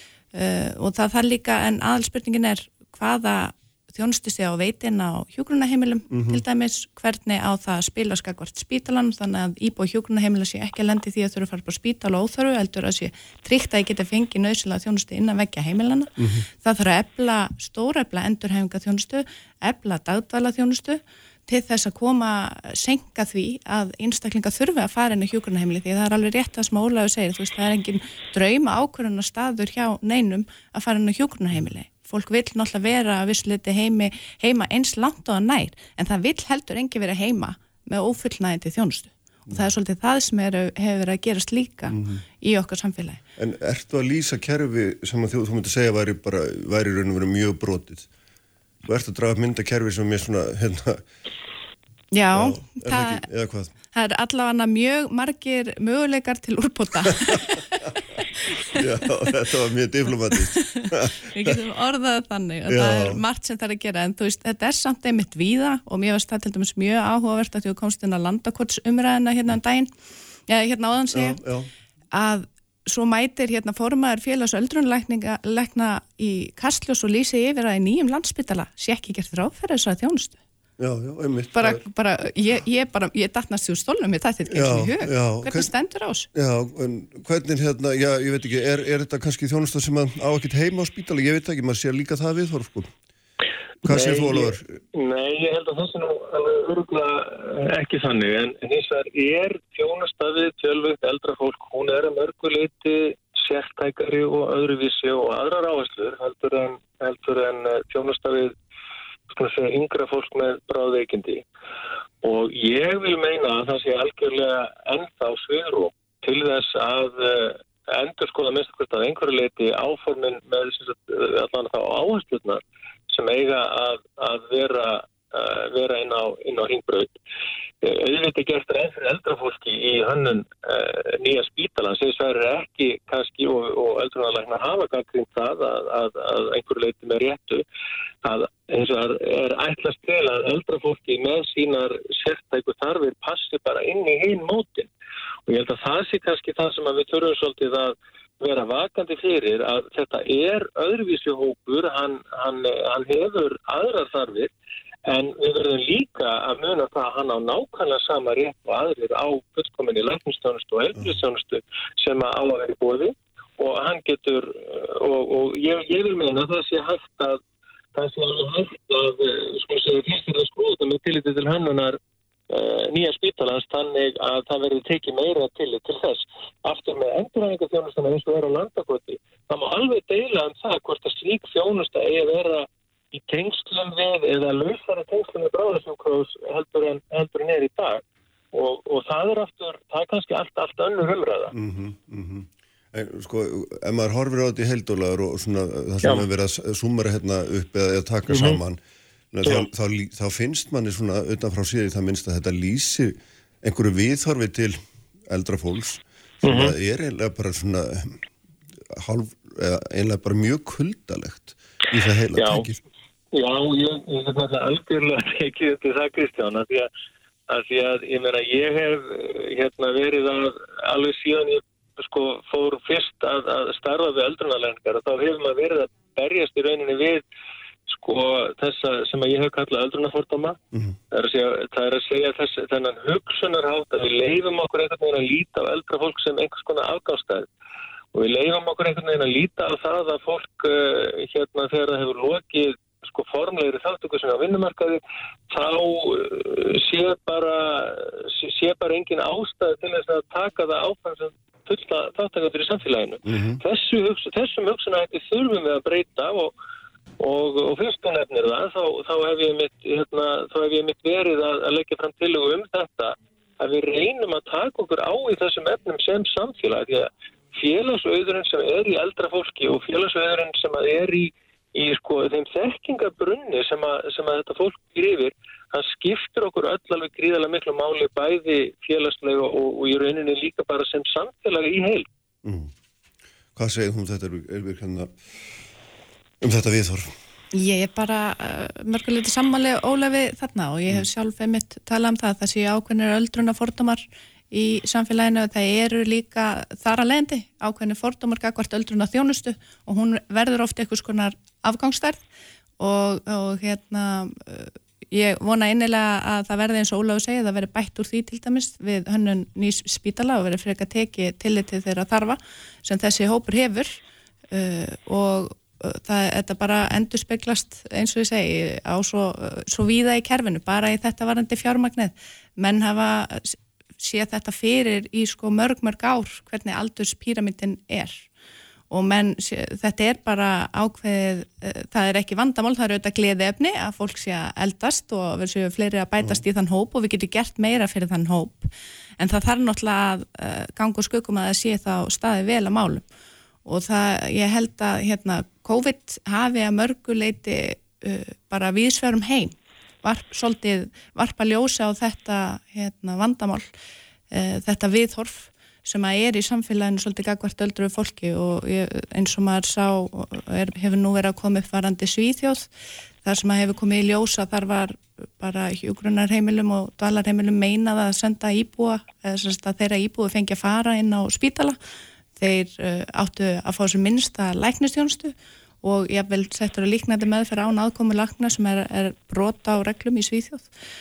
Uh, og það þarf líka, en aðalspurningin er hvaða þjónustu sé á veitin á hjógrunaheimilum mm -hmm. til dæmis, hvernig á það spila skakvart spítalan, þannig að íbúi hjógrunaheimila sé ekki lendi því að þurfa að fara på spítal og óþörfu, heldur að sé tryggt að ég geti fengið nöðsilega þjónustu innan vekja heimilana, mm -hmm. það þarf að ebla stóra ebla endurhefinga þjónustu ebla dagdvala þjónustu til þess að koma senka því að einstaklinga þurfi að fara inn í hjókurnaheimili því það er alveg rétt að sem Ólaður segir þú veist það er engin drauma ákvörðuna staður hjá neinum að fara inn í hjókurnaheimili fólk vil náttúrulega vera að vissuleiti heimi, heima eins langt á að nær en það vil heldur engi vera heima með ofullnægindi þjónustu. Og það er svolítið það sem er, hefur verið að gerast líka mm -hmm. í okkar samfélagi. En ertu að lýsa kerfi sem að þú, þú myndi segja væri bara, væri raun og verið mjög brotið Þú ert að draga myndakerfi sem er svona, hérna, Já, Já það, ekki, það er allavega mjög margir möguleikar til úrbúta. Já, þetta var mjög diplomatist. Við getum orðað þannig og Já. það er margt sem það er að gera en þú veist, þetta er samt einmitt víða og mér varst það til dæmis mjög áhugavert að þú komst inn að landakortsumræðina hérna en um daginn, já, hérna áðan segja, að svo mætir hérna formaður félags- öldrunleikna í Kastljós og lýsi yfir að í nýjum landsbytala sé ekki gert ráðferðis að þjónustu. Já, já, einmitt. Bara, bara, ég, ég bara, ég datnast því úr stólnum, ég þætti þetta ekki í hug. Já, hvernig hvern, stendur ás? Já, en hvernig hérna, já, ég veit ekki, er, er þetta kannski þjónustar sem á ekkert heima á spítali? Ég veit ekki, maður sé líka það við, Þorf, sko. Hvað séu þú alveg? Nei, ég held að það sé nú alveg öruglega ekki þannig, en hins vegar er þjónustafið tjölvögt eldra fólk, hún er að mörguleiti sértækari og öðruvísi og aðrar áherslur heldur en, heldur en eh, þjónustafið segja, yngra fólk með bráðveikindi og ég vil meina að það sé algjörlega ennþá sviðrú til þess að uh, endur skoða minnst að einhverju leiti áformin með allan þá áhersluðnar sem eiga að, að vera, uh, vera inn á, á hingbröð auðvitað gert reyn fyrir eldrafólki í hannun uh, nýja spítalan sem sverður ekki kannski og, og eldrunarlegnar hafa gangrind það að, að, að einhverju leiti með réttu að eins og það er ætlast til að eldrafólki með sínar sértæku þarfir passi bara inn í einn mótin. Og ég held að það sé kannski það sem við törfum svolítið að vera vakandi fyrir að þetta er öðruvísi hópur, hann, hann, hann hefur aðrar þarfir En við verðum líka að muna það að hann á nákvæmlega sama rétt og aðrir á fullkominni læknistjónustu og elbristjónustu sem að á að vera bóði og hann getur, og, og ég, ég vil meina að það sé hægt að, það sé hægt að, sko segja, fyrstir að skrúta með tilliti til hannunar uh, nýja spítalans þannig að það verður tekið meira tillit til þess. Aftur með endurhæfingarþjónustana eins og vera á landakoti, það má alveg deila um það hvort að slík þjónusta eigi að vera í tengslum við eða lausara tengslum við bráðarsjókrós heldur, heldur en er í dag og, og það er aftur, það er kannski allt, allt önnur umræða. Mm -hmm, mm -hmm. En, sko, ef maður horfir á þetta í heildólagur og svona það sem við verðum að sumara hérna upp eða að taka mm -hmm. saman þá, þá, þá finnst manni svona utanfrá síðan það minnst að þetta lýsir einhverju viðhorfi til eldra fólks sem mhm. er eiginlega bara svona hálf, eða eiginlega bara mjög kuldalegt í það heila tekið. Já, ég, er náttúrulega algjörlega ekki til það Kristján að því að, að því að ég meina ég hef hérna verið að alveg síðan ég sko fór fyrst að, að starfa við öldrunarlengar og þá hefur maður verið að berjast í rauninni við sko þessa sem að ég hef kallað öldrunarfordama mm -hmm. það, það er að segja þess þennan hugsunarhátt að við leifum okkur einhvern veginn að líta á eldra fólk sem einhvers konar afgástæð og við leifum okkur einhvern veginn að líta á það að fólk uh, hérna þegar það hefur lokið sko formlegri þáttöku sem á vinnumarkaði þá uh, sé bara sé bara engin ástæði til þess að taka það áfram sem fulla þáttakandur í samfélaginu. Mm -hmm. Þessu, þessum hugsunahætti þurfum við að breyta og, og, og fyrst og nefnir það, þá, þá hef ég mitt, hérna, mitt verið að, að leggja fram til og um þetta að við reynum að taka okkur á í þessum efnum sem samfélag því að félagsauðurinn sem er í eldra fólki og félagsauðurinn sem er í, í sko, þeim þekkingabrunni sem, sem að þetta fólk grifir hann skiptur okkur öll alveg gríðarlega miklu máli bæði félagslega og, og í rauninni líka bara sem samfélagi í heil. Mm. Hvað segir þú um þetta, Elvir, hérna, um þetta viðhorf? Ég er bara uh, mörguleiti sammáli ólefi þarna og ég hef mm. sjálf einmitt talað um það það séu ákveðinir öldruna fordómar í samfélaginu og það eru líka þar að lendi ákveðinir fordómar gagvart öldruna þjónustu og hún verður ofta eitthvað skonar afgangstærð og, og hérna uh, ég vona innilega að það verði eins og Óláfi segja það verði bætt úr því til dæmis við hönnun nýs spítala og verði freka teki tillitið þeirra þarfa sem þessi hópur hefur uh, og það, þetta bara endur speglast eins og ég segi á svo, svo víða í kerfinu, bara í þetta varandi fjármagnið, menn hafa séð þetta fyrir í sko mörg mörg ár hvernig aldurspíramindin er. Og menn, þetta er bara ákveðið, eh, það er ekki vandamál, það er auðvitað gleði efni að fólk sé að eldast og verður séu fleiri að bætast í þann hóp og við getum gert meira fyrir þann hóp. En það þarf náttúrulega að uh, ganga og skökum að það sé þá staði vel að málum og það, ég held að hérna, COVID hafi að mörguleiti uh, bara viðsverum heim varp, svolítið, varpa ljósa á þetta hérna, vandamál uh, þetta viðhorf sem að er í samfélaginu svolítið gagvart öldru fólki. Og ég, eins og maður sá er, hefur nú verið að koma upp varandi svíþjóð þar sem að hefur komið í ljósa þar var bara hjógrunarheimilum og dvalarheimilum meinað að senda íbúa eða að þeirra íbúi fengi að fara inn á spítala þeir uh, áttu að fá sér minnsta læknistjónstu og ég vel settur að líknandi með fyrir án aðkomi lakna sem er, er brota á reglum í Svíþjóð.